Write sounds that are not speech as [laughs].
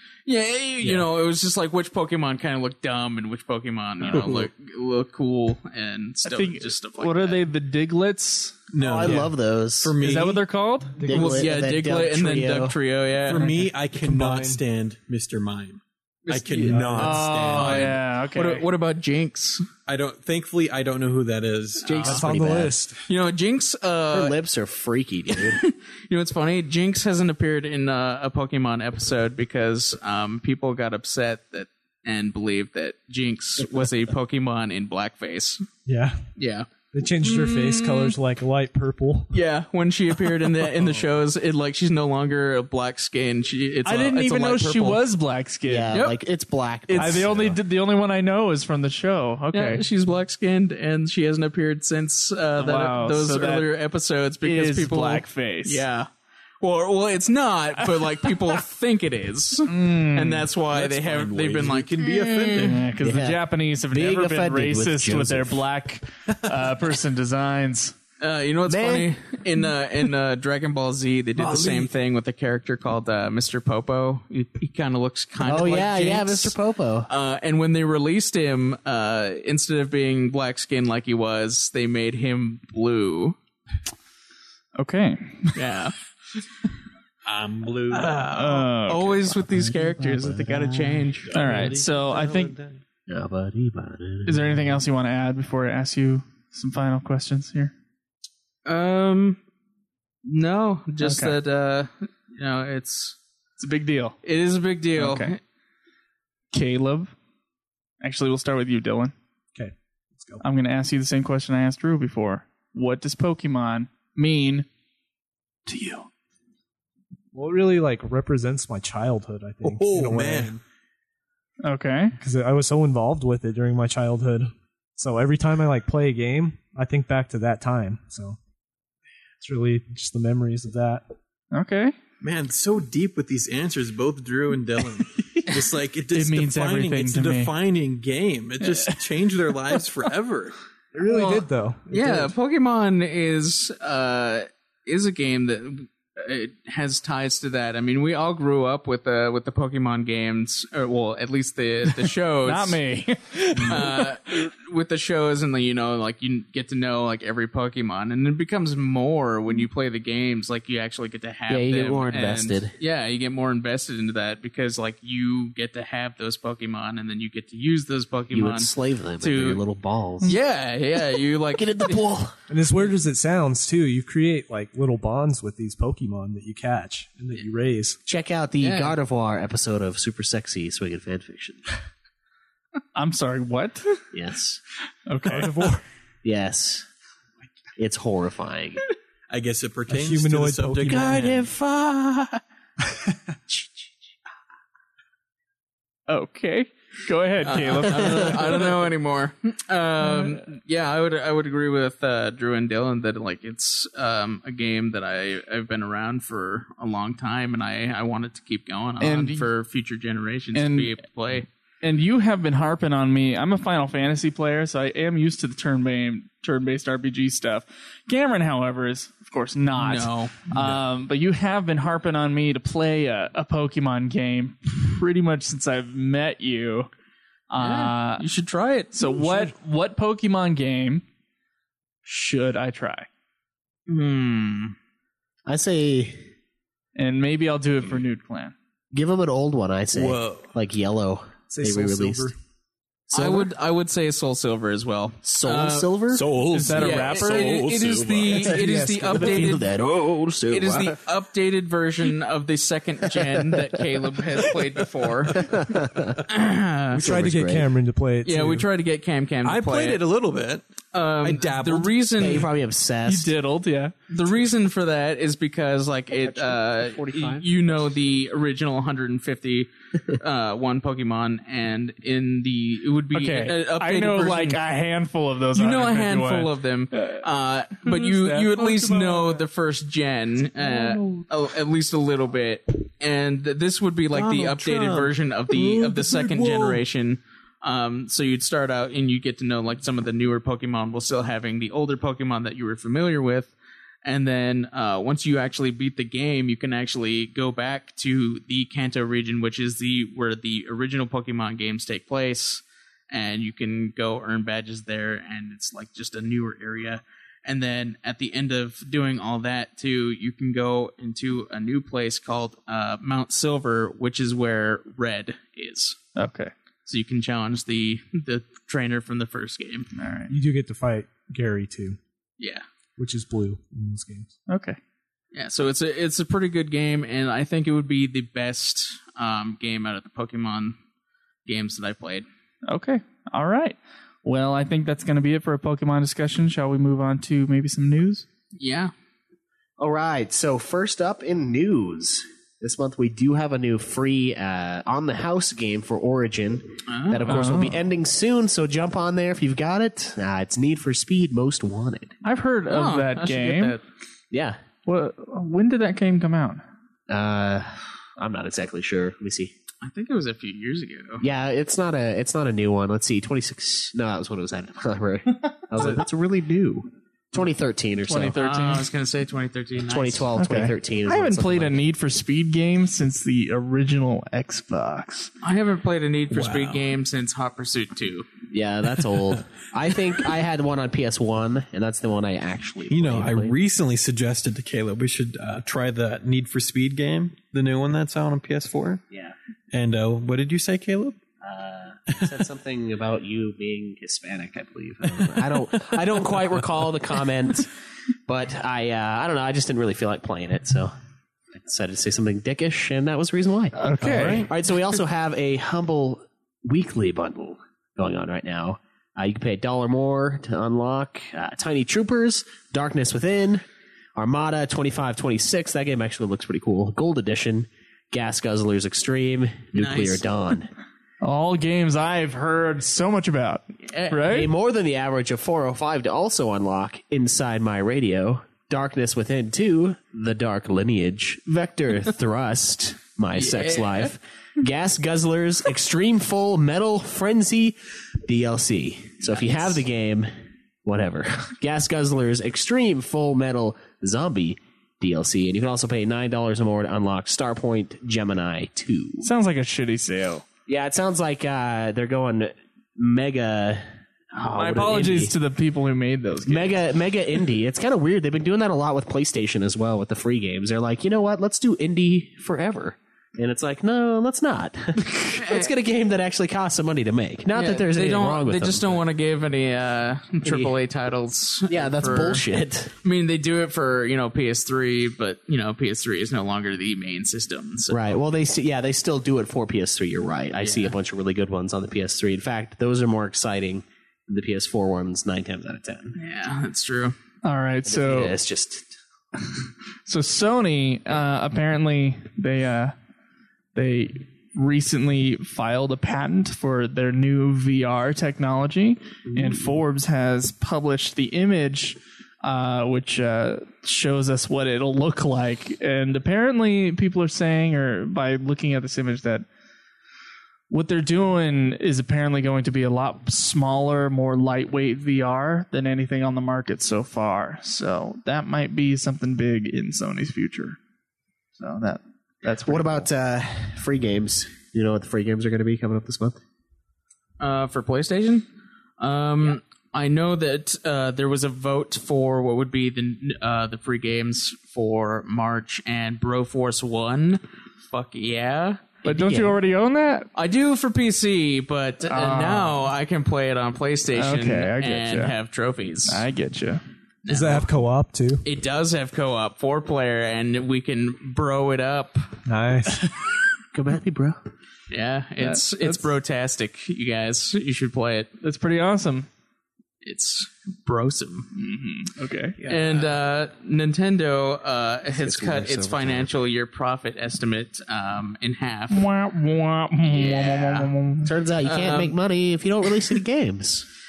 Yeah, you, you know, it was just like which Pokemon kind of looked dumb and which Pokemon you [laughs] know look look cool and I stuff. think just stuff like what are they? The Diglets? No, I yeah. love those. For me, Is that what they're called? Diglett, Well, yeah, and then Diglett Duck and then Trio. Duck Trio, yeah. For me, I cannot Combine. stand Mr. Mime. I Mr. cannot Oh, stand. yeah, okay. What- what about Jinx? I don't. Thankfully, I don't know who that is. Uh, Jinx is pretty bad. You know, Jinx. Uh, Her lips are [laughs] freaky, dude. you know, it's funny. Jinx hasn't appeared in uh, a Pokemon episode because um, people got upset that and believed that Jinx [laughs] was a Pokemon in blackface. Yeah. Yeah. They changed her face Mm. colors to like light purple. Yeah, when she appeared in the [laughs] in the shows, it like she's no longer a black skin. She it's I a- didn't it's a even light know she purple. was black skinned. Yeah, Yep. like, it's black. It's- I, the only the only one I know is from the show. Okay, Yeah, she's black skinned and she hasn't appeared since uh, that, Wow, those so that earlier episodes because is people blackface. Yeah, Well, well, it's not, but [laughs] like people think it is, Hmm. and that's why they have they've been like can be offended. because the Japanese have Being never been offended with racist with, their Joseph. black [laughs] uh, person designs. Uh, you know what's Man. funny? In uh, in uh, Dragon Ball Z, they did the Bali. same thing with a character called uh, Mr. Popo. He, he kind of looks kind of Oh, like yeah, yeah, Jinx. Mr. Popo. Uh, and when they released him, uh, instead of being black skinned like he was, they made him blue. [laughs] Okay. Yeah. I'm blue. Uh, Always with these characters that they gotta change. All right, so I think. Is there anything else you want to add before I ask you some final questions here? Um, no, just Okay. that uh, you know it's it's a big deal. It is a big deal. Okay. Caleb. Actually, we'll start with you, Dylan. Okay, let's go. Um, I'm going to ask you the same question I asked Drew before. What does Pokemon mean to you? Well, it really like represents my childhood. I think. Oh, man. Okay. because I was so involved with it during my childhood. So every time I like play a game, I think back to that time. So it's really just the memories of that. Okay. Man, so deep with these answers, both Drew and Dylan. It's like it, it's means defining, everything It's to a me. defining game. It just changed their lives forever. It really Well, did, though. yeah, Pokemon is uh is a game that uh, it has ties to that. I mean, we all grew up with the with the Pokemon games, or well, at least the [laughs] the shows. Not me. [laughs] uh, with the shows and the you know like you get to know like every Pokemon, and it becomes more when you play the games. Like you actually get to have. Yeah, you get them, more and- invested. yeah, you get more invested into that because like you get to have those Pokemon, and then you get to use those Pokemon. You enslave them to in your little balls. yeah, yeah. [laughs] You like get in the pool. And as weird as it sounds, too, you create like little bonds with these Pokemon that you catch and that you [laughs] raise. [laughs] Check out the Yeah. Gardevoir episode of Super Sexy Swinging Fanfiction. I'm sorry, [laughs] what? Yes. Okay. Yes. It's horrifying. I guess it pertains humanoid to the subject. Pokemon. at hand. [laughs] okay. Go ahead, Caleb. I, don't know, Uh, I don't know anymore. Um, yeah, I would I would agree with uh, Drew and Dylan that like it's um, a game that I I've been around for a long time and I I wanted to keep going on And- for future generations and- to be able to play. and you have been harping on me. I'm a Final Fantasy player, so I am used to the turn based turn based RPG stuff. Cameron, however, is of course not. No, Um, but you have been harping on me to play a, a Pokemon game pretty much since I've met you. uh, you should try it. So what what Pokemon game should I try? Hmm. I say And maybe I'll do it for Nude Clan. Give them an old one, I say. Whoa. Like yellow. Say they Soul re-released. Silver. I would I would say Soul Silver as well. Soul Silver? Soul is that a Silver. rapper? Soul it, it is Silver. the That's a it is the fiasco. Feel updated that old It is the silver. updated version of the second gen [laughs] that Caleb has played before. we tried to Silver's get great. Cameron to play it. Yeah, too. we tried to get Cam Cam. To I play played it a little bit. Um, I dabbled. The reason Yeah, you're probably obsessed. You diddled, yeah. the reason for that is because like it, uh, y- you know, the original 150 uh, one Pokemon, and in the it would be Okay, a- a I updated know version. like a handful of those. You know a 151. handful of them, uh, but Who's you that you at least Pokemon? know the first gen, uh, oh, at least a little bit, and th- this would be like the Donald updated Trump. version of the Rule of the [laughs] the second big world. generation. Um, so you'd start out and you get to know like some of the newer Pokemon while still having the older Pokemon that you were familiar with. And then uh, once you actually beat the game, you can actually go back to the Kanto region, which is the where the original Pokemon games take place, and you can go earn badges there. And it's like just a newer area. And then at the end of doing all that too, you can go into a new place called uh, Mount Silver, which is where Red is. Okay. So you can challenge the the trainer from the first game. All right. You do get to fight Gary too, Yeah. which is blue in those games. Okay. Yeah, so it's a it's a pretty good game, and I think it would be the best um, game out of the Pokemon games that I played. Okay. All right. Well, I think that's going to be it for a Pokemon discussion. Shall we move on to maybe some news? Yeah. All right. So first up in news, this month we do have a new free uh, on the house game for Origin that, of course, will Oh. be ending soon. So jump on there if you've got it. Uh, it's Need for Speed Most Wanted. I've heard of Oh, I that should get game. that. Yeah, Well, when did that game come out? Uh, I'm not exactly sure. Let me see. I think it was a few years ago. Yeah, it's not a it's not a new one. Let's see, 26. No, that was when it was added [laughs] to my library. I was like, that's really new. 2013 or so. Ah, I was gonna say 2013. Nice. 2012, Okay. 2013. Is I when haven't something played like a Need for Speed game since the original Xbox. I haven't played a Need for Speed game since Hot Pursuit 2. Yeah, that's old. I think I had one on PS1, and that's the one I actually. You know, I recently suggested to Caleb we should uh, try the Need for Speed game, the new one that's out on PS4. Yeah. And uh, what did you say, Caleb? Uh, said something about you being Hispanic, I believe. I don't, I don't, I don't quite recall the comment, but I, uh, I don't know. I just didn't really feel like playing it, so I decided to say something dickish, and that was the reason why. Okay. All right. All right, so we also have a humble weekly bundle going on right now. Uh, you can pay a dollar more to unlock uh, Tiny Troopers, Darkness Within, Armada 2526. That game actually looks pretty cool. Gold Edition, Gas Guzzlers Extreme, Nuclear Nice. Dawn. All games I've heard so much about. Right? Pay more than the average of 405 to also unlock Inside My Radio, Darkness Within 2, The Dark Lineage, [laughs] Vector Thrust, My Sex Yeah. Life, Gas Guzzlers, Extreme Full Metal Frenzy DLC. So if you have the game, whatever. [laughs] Gas Guzzlers, Extreme Full Metal Zombie DLC. And you can also pay $9 or more to unlock Starpoint Gemini 2. Sounds like a shitty sale. Yeah, it sounds like uh, they're going mega. oh, My what an apologies indie. to the people who made those. games. Mega mega indie. It's kind of weird. They've been doing that a lot with PlayStation as well with the free games. They're like, you know what? Let's do indie forever. And it's like, no, let's not. [laughs] let's get a game that actually costs some money to make. Not Yeah, that there's they anything don't, wrong with They them. just don't want to give any uh, AAA titles. Yeah, that's for- bullshit. I mean, they do it for you know PS3, but you know PS3 is no longer the main system. So. Right. Well, they s- yeah they still do it for PS3. You're right. I see a bunch of really good ones on the PS3. In fact, those are more exciting than the PS4 ones nine times out of ten. Yeah, that's true. All right, so Yeah, it's just so Sony uh, apparently they uh, they recently filed a patent for their new VR technology, and Forbes has published the image. Uh, which uh, shows us what it'll look like, and apparently people are saying, or by looking at this image, that what they're doing is apparently going to be a lot smaller, more lightweight VR than anything on the market so far. So that might be something big in Sony's future. So that that's what about uh, free games? You know what the free games are going to be coming up this month? uh, for PlayStation. Um, I know that uh, there was a vote for what would be the uh, the free games for March and Broforce One. Fuck yeah! But don't you already own that? I do for PC, but uh, Ah. now I can play it on PlayStation Okay, I get and ya. have trophies. I get you. Does that have co-op too? It does have co-op, four player, and we can bro it up. [laughs] Nice. Come at me, bro. Yeah, it's That- it's brotastic, you guys. You should play it. That's pretty awesome. It's brosome. Mm-hmm. Okay. And uh, Nintendo uh, has gets worse cut its over time. financial year profit estimate um, in half. [laughs] Wah, wah, Yeah. Turns out you can't Um, make money if you don't release any games.